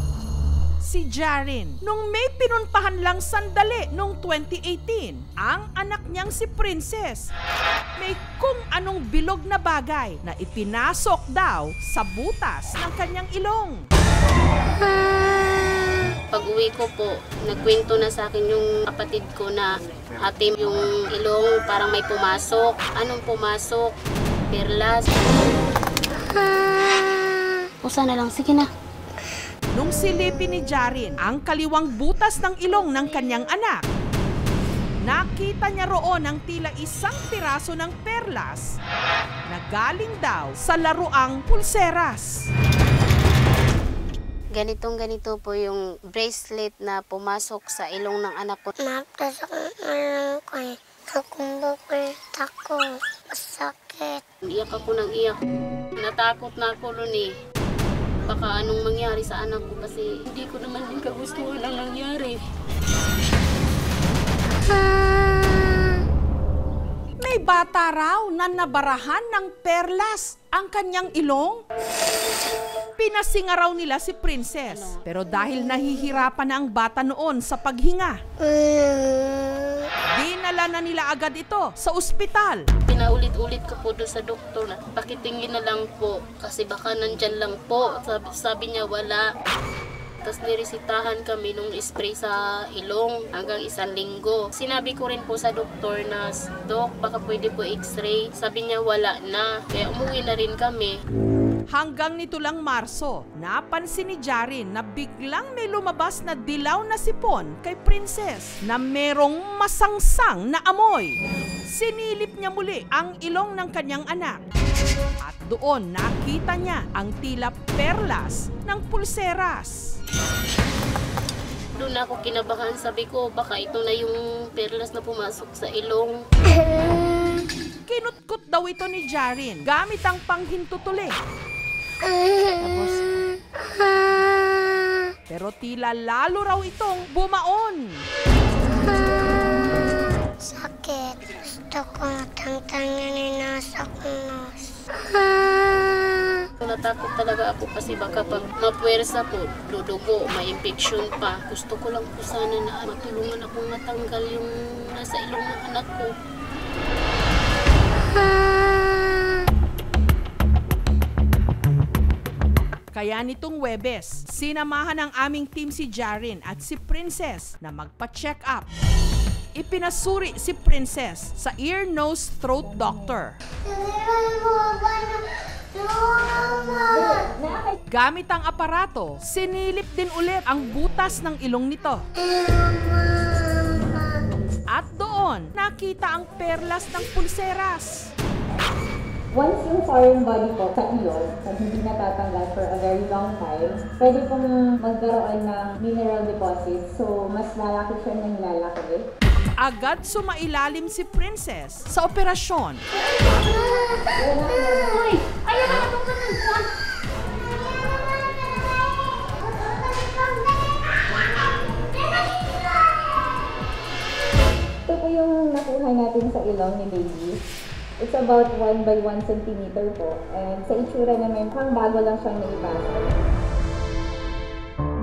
Si Jarin, nung may pinuntahan lang sandali noong 2018, ang anak niyang si Princess, may kung anong bilog na bagay na ipinasok daw sa butas ng kanyang ilong. Pag uwi ko po, nagkwento na sa akin yung kapatid ko na ate yung ilong parang may pumasok. Anong pumasok? Perlas. Pusa na lang, sige na. Nung silipin ni Jarin ang kaliwang butas ng ilong ng kanyang anak, nakita niya roon ang tila isang piraso ng perlas na galing daw sa laruang pulseras. Ganitong ganito po yung bracelet na pumasok sa ilong ng anak ko. Napasok ang alam ko eh. Kakumbok ulit ako. Masakit. Iyak ako ng iyak. Natakot na ako nun eh. Baka anong mangyari sa anak ko kasi hindi ko naman din kagustuhan ang nangyari. May bata raw na nabarahan ng perlas ang kanyang ilong. Pinasinga raw nila si Princess. Pero dahil nahihirapan na ang bata noon sa paghinga, Mm. dinala na nila agad ito sa ospital. Pinaulit-ulit ko po doon sa doktor na pakitingin na lang po kasi baka nandyan lang po. Sabi, sabi niya wala. Tapos niresitahan kami nung spray sa ilong hanggang isang linggo. Sinabi ko rin po sa doktor na, Dok, baka pwede po x-ray. Sabi niya wala na. Kaya umuwi na rin kami. Hanggang nito lang Marso, napansin ni Jarin na biglang may lumabas na dilaw na sipon kay Princess na merong masangsang na amoy. Sinilip niya muli ang ilong ng kanyang anak. At doon nakita niya ang tila perlas ng pulseras. Doon ako kinabahan. Sabi ko, baka ito na yung perlas na pumasok sa ilong. Kinutkot daw ito ni Jarin gamit ang panghintutuli. Tapos, Pero tila lalo raw itong bumaon. Sakit. Gusto ko tangtangan ni nasa kunos. natakot talaga ako kasi baka pag mapuwersa po, dudugo, may infection pa. Gusto ko lang po sana na matulungan akong matanggal yung nasa ilong ng anak ko. Kaya nitong Webes, sinamahan ng aming team si Jarin at si Princess na magpa-check up. Ipinasuri si Princess sa ear, nose, throat doctor. Gamit ang aparato, sinilip din ulit ang butas ng ilong nito. At doon, nakita ang perlas ng pulseras. Once yung foreign body po sa ilong, at hindi natatanggal for a very long time, pwede pong magkaroon ng mineral deposit. So, mas lalaki siya ng lalaki. Agad sumailalim si Princess sa operasyon. Ito po yung nakuha natin sa ilong ni baby. It's about 1 by 1 centimeter po. And sa itsura naman, pang bago lang siyang naipasok.